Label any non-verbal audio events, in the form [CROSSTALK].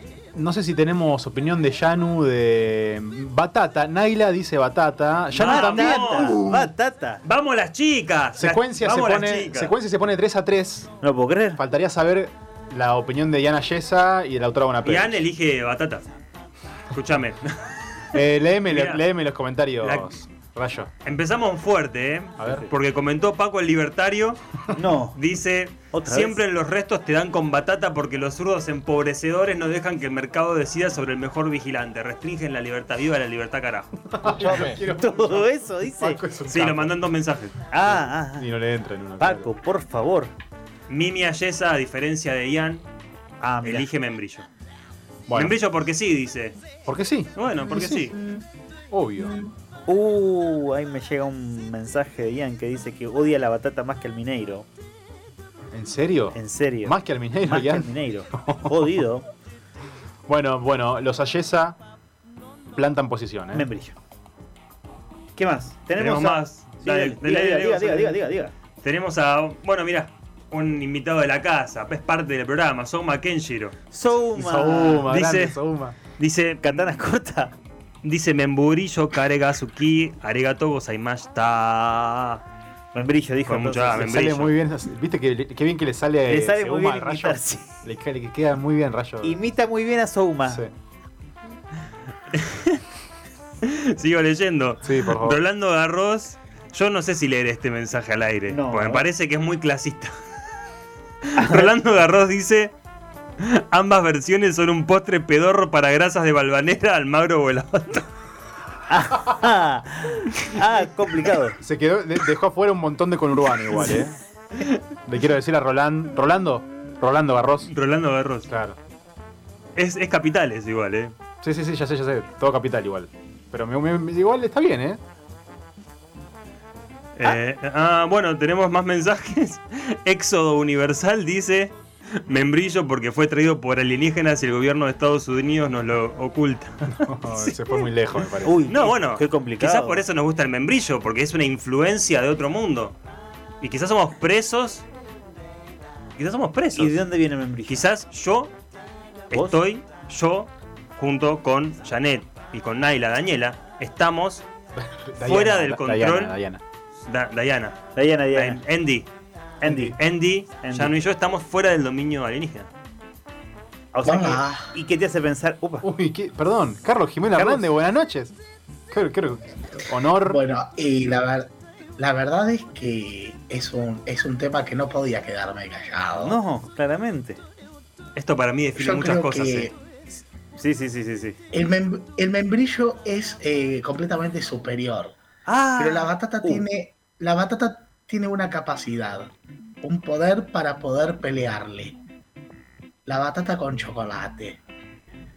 No sé si tenemos opinión de Yanu de Batata. Naila dice Batata. Yanu Batata. Ah, también. Batata. Uh. Batata. ¡Vamos las chicas! Secuencia se, ¡Vamos las pone, chicas! secuencia se pone 3 a 3. No lo puedo creer. Faltaría saber la opinión de Diana Yesa y de Lautaro Bonapé. Ian elige batata. Escúchame. Eh, léeme, Mirá. léeme los comentarios, La- Rayo. Empezamos fuerte, ¿eh? A ver. Porque comentó Paco el libertario. No. [LAUGHS] Dice, ¿Otra siempre en los restos te dan con batata porque los zurdos empobrecedores no dejan que el mercado decida sobre el mejor vigilante. Restringen la libertad. Viva la libertad, [LAUGHS] carajo. [LAUGHS] Escuchame. Todo eso dice. Paco es un Sí, capo. lo mandó en dos mensajes. Ah, ah, Y no le entra en una. ah. Paco, por favor. Mimi Ayesa, a diferencia de Ian, Ah, mirá. elige membrillo. Bueno, Membrillo porque sí, dice. ¿Por qué sí? Bueno, porque [LAUGHS] sí. Obvio. Uh, ahí me llega un mensaje de Ian que dice que odia la batata más que el mineiro. ¿En serio? En serio. Más que al Mineiro, [LAUGHS] Más que Ian. el mineiro. [LAUGHS] Jodido. Bueno, bueno, los Ayesa plantan posición, ¿eh? Membrillo. ¿Qué más? Tenemos a- más. Sí, Dale, dale, diga, dale, diga, dale, dale, diga, dale. diga, diga, diga. Tenemos a, bueno, mira, un invitado de la casa, es parte del programa, Soma Kenshiro. Souma. Souma, Dice- grande Souma. Dice, Katana corta. dice Memburillo Karegazuki Aregato Gozaimashita. Membrillo, dijo. Con mucha entonces. hambre. Le sale Membrillo. muy bien, viste que, que bien que le sale, Le sale Souma muy bien al rayo. imitar, sí. Le, ca- le queda muy bien rayo. [LAUGHS] Imita muy bien a Souma. Sí, Sigo leyendo. sí, por favor. Rolando Garros, yo no sé si leer este mensaje al aire, No. porque me parece que es muy clasista. Rolando Garros dice, ambas versiones son un postre pedorro para grasas de balvanera, almagro o el otro. [LAUGHS] Ah, ah, complicado. Se quedó, de- dejó afuera un montón de conurbano igual, ¿eh? Le quiero decir a Roland, Rolando, Rolando Garros. [LAUGHS] Rolando Garros. Claro. Es, es capitales igual, ¿eh? Sí, sí, sí, ya sé, ya sé. Todo capital igual. Pero me- me- me- igual está bien, [LAUGHS] ¿eh? [LAUGHS] Eh, ah, bueno, tenemos más mensajes. [LAUGHS] Éxodo Universal dice: Membrillo porque fue traído por alienígenas y el gobierno de Estados Unidos nos lo oculta. Se fue muy lejos, me parece. Uy, eh, No, bueno, Qué complicado. quizás por eso nos gusta el membrillo, porque es una influencia de otro mundo. Y quizás somos presos. Quizás somos presos. ¿Y de dónde viene el membrillo? Quizás yo ¿Vos? estoy, yo, junto con Janet y con Naila Daniela, estamos, Diana, fuera del Diana, control. Diana. Da- Diana, Diana, Diana. Andy, Andy. Andy, Andy. Jano y yo estamos fuera del dominio alienígena. O sea Ah. que- ¿Y qué te hace pensar? Upa. Uy, ¿qué? perdón, Carlos Jimena Carlos. Hernández, buenas noches. Creo, creo- honor. Bueno, y la, ver- la verdad es que es un, es un tema que no podía quedarme callado. No, claramente. Esto para mí define Yo muchas creo cosas. que eh. Sí, sí, sí, sí, sí. el, mem- el membrillo es eh, completamente superior. Ah, Pero la batata Uh. tiene. La batata tiene una capacidad. Un poder para poder pelearle. La batata con chocolate.